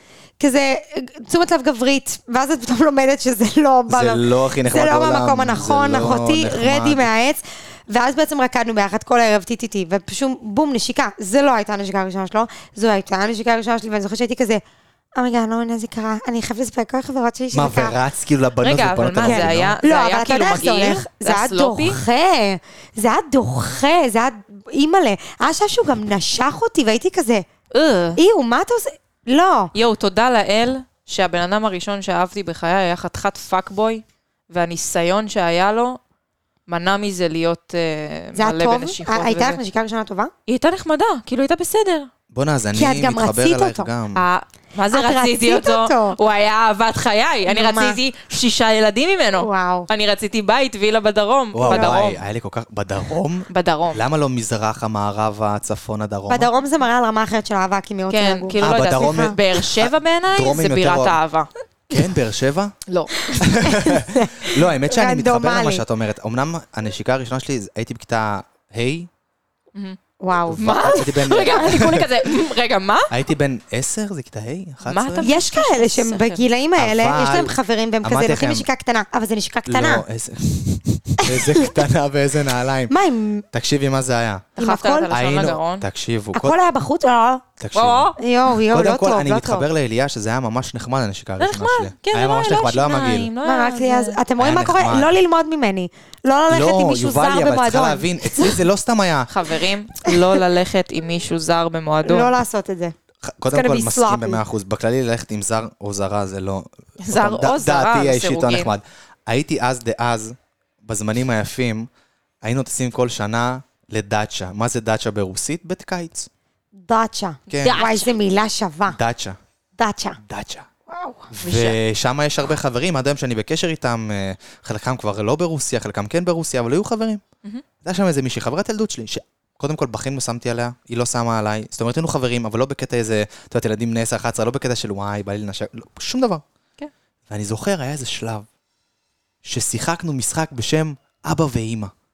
כזה תשומת לב גברית, ואז את פתאום לומדת שזה לא... בא זה לה- לא הכי נחמד זה לא בעולם, במקום זה הנכון, לא אחותי, נחמד. רדי מהעץ. ואז בעצם רקדנו ביחד כל הערב טיטיטי, ופשוט בום, נשיקה. זה לא הייתה הנשיקה הראשונה שלו, זו הייתה הנשיקה הראשונה שלי, ואני זוכרת שהייתי כזה, אומייגה, אני לא מבינה זה קרה, אני חייבת לספר לכל החברות שלי שזה מה, קרה. ורץ כאילו לבנות רגע, אבל ובנות מה, על זה זה, היה נו? לא, היה אבל אתה כאילו יודע איך זה מגעיל? הולך, זה זה היה הסלופי? דוחה, זה היה דוחה, זה היה, אימא'לה. היה שם שהוא גם נשך אותי, והייתי כזה, אה, איו, מה אתה עושה? לא. יואו, תודה לאל שהבן אדם הראשון שאהבתי בחיי היה חתיכת פאקבוי, והניסיון שהיה לו מנע מזה להיות אה, זה היה מלא טוב? בנשיכות. ה- הייתה וזה. אוקיי. לך נשיקה ראשונה טובה? היא הייתה נחמדה, כאילו הייתה בסדר. בואנה, אז אני כי את גם מתחבר רצית אלייך אותו. גם. אה, מה זה את רציתי רצית אותו? אותו. הוא היה אהבת חיי, אני נו, מה? רציתי שישה ילדים ממנו. וואו. אני רציתי בית, וילה בדרום. וואו, בדרום. וואי, היה לי כל כך... בדרום? בדרום. למה לא מזרח, המערב, הצפון, הדרום? בדרום זה מראה על רמה אחרת של אהבה, כי מיעוט כן, נהגו. כאילו אה, לא יודעת. בדרום- סליחה. באר שבע בעיניי דרומים זה יותר בירת אוהב. האהבה. כן, באר שבע? לא. לא, האמת שאני מתחבר למה רנדומלי. שאת אומרת. אמנם הנשיקה הראשונה שלי, זה- הייתי בכיתה ה', וואו. מה? הייתי בן- רגע, אני כולי כזה, "מ, רגע, מה? הייתי בן 10? זה כיתה ה'? 11? אתה יש כאלה שהם שכל. בגילאים האלה, אבל- יש להם חברים והם אמרתי כזה נותנים לכם- נשיקה קטנה, אבל זה נשיקה קטנה. לא, איזה... איזה קטנה ואיזה נעליים. מה, אם תקשיבי מה זה היה. עם דחפת הכל? על הלשון לגרון. תקשיבו, קוד- הכל היה בחוץ? לא. תקשיבו. וואו. יואו, יואו, לא קודם כל, טוב, אני לא טוב. מתחבר לאליה, שזה היה ממש נחמד, הנשיקה זה הראשונה נחמד. שלי. כן, זה היה ממש נחמד, לא היה מגעיל. אה, מה, רק לי אז, אתם רואים היה מה קורה? נחמד. לא ללמוד ממני. לא ללכת עם מישהו זר לא, יובלי, אבל את צריכה במועדון. להבין, אצלי זה לא סתם היה... חברים, לא ללכת עם מישהו זר במועדון. לא לעשות את זה. קודם gonna כל, be sloppy. מסכים במאה אחוז. בכללי, ללכת עם זר או זרה זה לא... זר עוד פעם, או ד- זרה, דעתי האישית לא לסירוגין. נחמד. הייתי אז דאז, בזמנים היפים, היינו טסים כל שנה לדאצ'ה. מה זה דאצ'ה ברוסית? בית קיץ. דאצ'ה. כן. וואי, איזה מילה שווה. דאצ'ה. דאצ'ה. דאצ'ה. וואו. ושם יש הרבה חברים, עד היום שאני בקשר איתם, אה, חלקם כבר לא ברוסיה, חלקם כן ברוסיה, אבל היו חברים. היה שם איזה מישהי, חברת ילדות שלי, שקודם כל בחיים לא שמתי עליה, היא לא שמה עליי. זאת אומרת, היינו חברים, אבל לא בקטע איזה, את יודעת, ילדים בני 10-11, לא בקטע של וואי, בא לי לנשק, לא, שום דבר. כן. ואני זוכר, היה איזה שלב, ששיחקנו משחק בשם אבא ואימא.